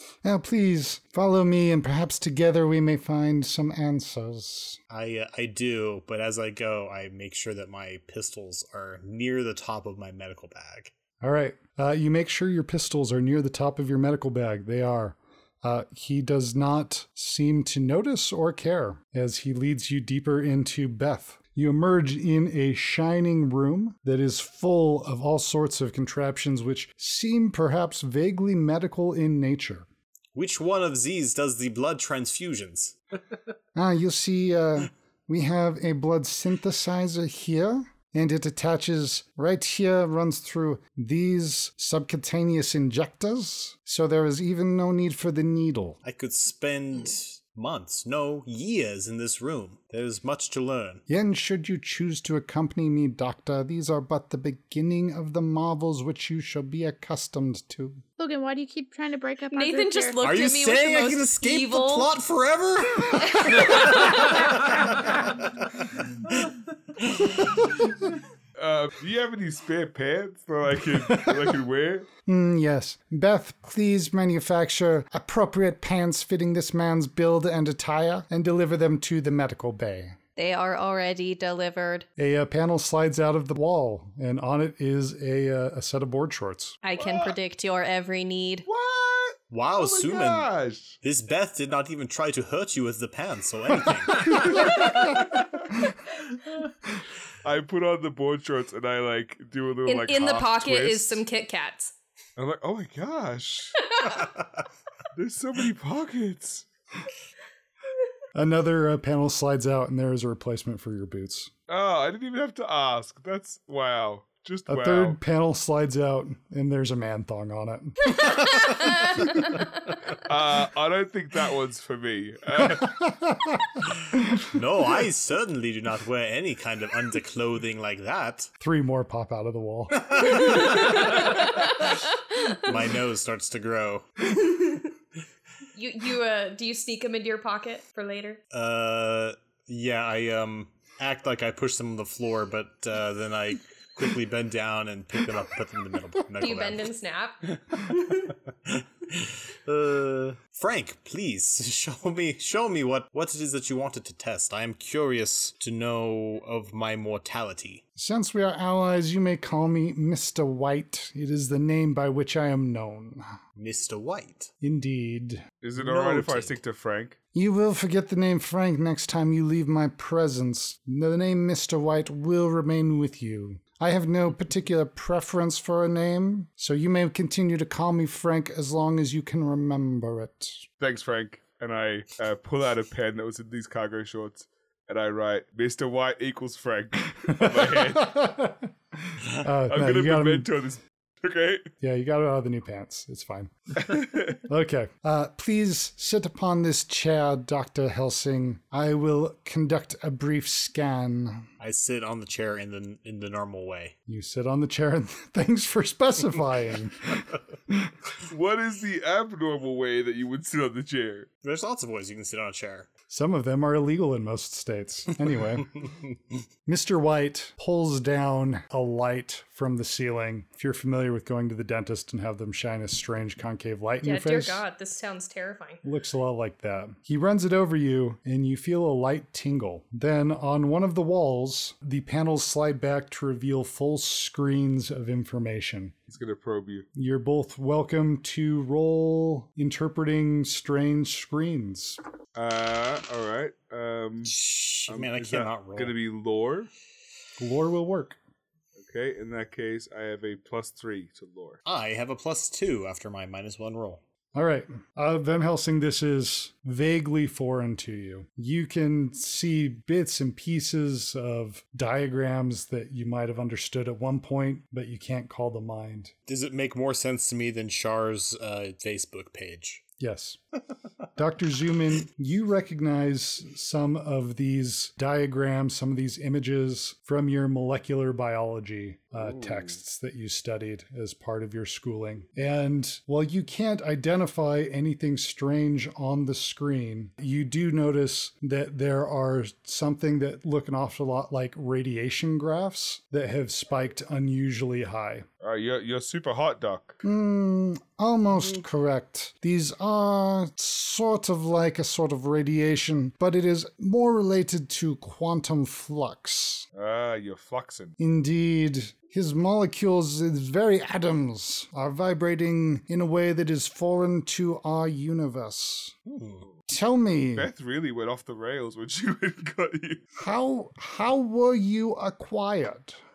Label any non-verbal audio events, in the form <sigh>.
Now, please follow me, and perhaps together we may find some answers. I uh, I do, but as I go, I make sure that my pistols are near the top of my medical bag. All right. Uh, you make sure your pistols are near the top of your medical bag. They are. Uh, he does not seem to notice or care as he leads you deeper into Beth. You emerge in a shining room that is full of all sorts of contraptions which seem perhaps vaguely medical in nature. Which one of these does the blood transfusions? Ah, you'll see uh, we have a blood synthesizer here, and it attaches right here, runs through these subcutaneous injectors. So there is even no need for the needle. I could spend months, no, years in this room. There's much to learn. Yen, should you choose to accompany me, Doctor, these are but the beginning of the marvels which you shall be accustomed to. <laughs> Logan, why do you keep trying to break up? our Nathan group just here? looked Are at you me with saying the I most can escape evil. the plot <laughs> forever? Uh, do you have any spare pants that I can that I can wear? Hmm, yes. Beth, please manufacture appropriate pants fitting this man's build and attire and deliver them to the medical bay. They are already delivered. A uh, panel slides out of the wall, and on it is a, uh, a set of board shorts. I can predict your every need. What? Wow, Oh my Suman. gosh. This Beth did not even try to hurt you with the pants or anything. I put on the board shorts and I like do a little In, like in the half pocket is twist. some Kit Kats. I'm like, oh my <laughs> gosh. There's so many pockets. Another uh, panel slides out, and there is a replacement for your boots. Oh, I didn't even have to ask. That's wow. Just A wow. third panel slides out, and there's a man thong on it. <laughs> Uh, I don't think that one's for me. <laughs> Uh, no, I certainly do not wear any kind of underclothing like that. Three more pop out of the wall. My nose starts to grow. You you uh do you sneak them into your pocket for later? Uh, yeah, I um act like I push them on the floor, but uh, then I quickly bend down and pick them up, and put them in the middle. <laughs> Do you knuckle bend down. and snap? Uh, Frank, please <laughs> show me show me what what it is that you wanted to test. I am curious to know of my mortality. Since we are allies, you may call me Mr. White. It is the name by which I am known. Mr. White. Indeed. is it alright if I Noted. stick to Frank? You will forget the name Frank next time you leave my presence. The name Mr. White will remain with you. I have no particular preference for a name, so you may continue to call me Frank as long as you can remember <laughs> it. Thanks, Frank. And I uh, pull out a pen that was in these cargo shorts and I write, Mr. White equals Frank. Uh, I'm no, gonna you got 'em- memento this. <laughs> Okay. Yeah, you got it out of the new pants. <laughs> It's fine. okay. Uh, please sit upon this chair, Dr. Helsing. I will conduct a brief scan. I sit on the chair in the in the normal way. You sit on the chair, and <laughs> thanks for specifying. What is the abnormal way that you would sit on the chair? There's lots of ways you can sit on a chair. Some of them are illegal in most states. Anyway, Mr. White pulls down a light from the ceiling. If you're familiar with going to the dentist and have them shine a strange concave light in Yeah, your face, dear God, this sounds terrifying. Looks a lot like that. He runs it over you, and you feel a light tingle. Then, on one of the walls, the panels slide back to reveal full screens of information. He's gonna probe you. You're both welcome to roll interpreting strange screens. Uh, all right. Um, Shh, um, man, I is that cannot roll. Gonna be lore. Lore will work. Okay. In that case, I have a plus three to lore. I have a plus two after my minus one roll. All right. Uh, Van Helsing, this is vaguely foreign to you. You can see bits and pieces of diagrams that you might have understood at one point, but you can't call to mind. Does it make more sense to me than Char's uh, Facebook page? Yes. Dr. Zuman, you recognize some of these diagrams, some of these images from your molecular biology uh, texts that you studied as part of your schooling. And while you can't identify anything strange on the screen, you do notice that there are something that look an awful lot like radiation graphs that have spiked unusually high. All right. You're you're super hot, Doc. Hmm, almost correct. These are sort of like a sort of radiation, but it is more related to quantum flux. Ah, you're fluxing. Indeed, his molecules, his very atoms, are vibrating in a way that is foreign to our universe. Tell me, Beth really went off the rails when <laughs> she went and got you. how how were you acquired?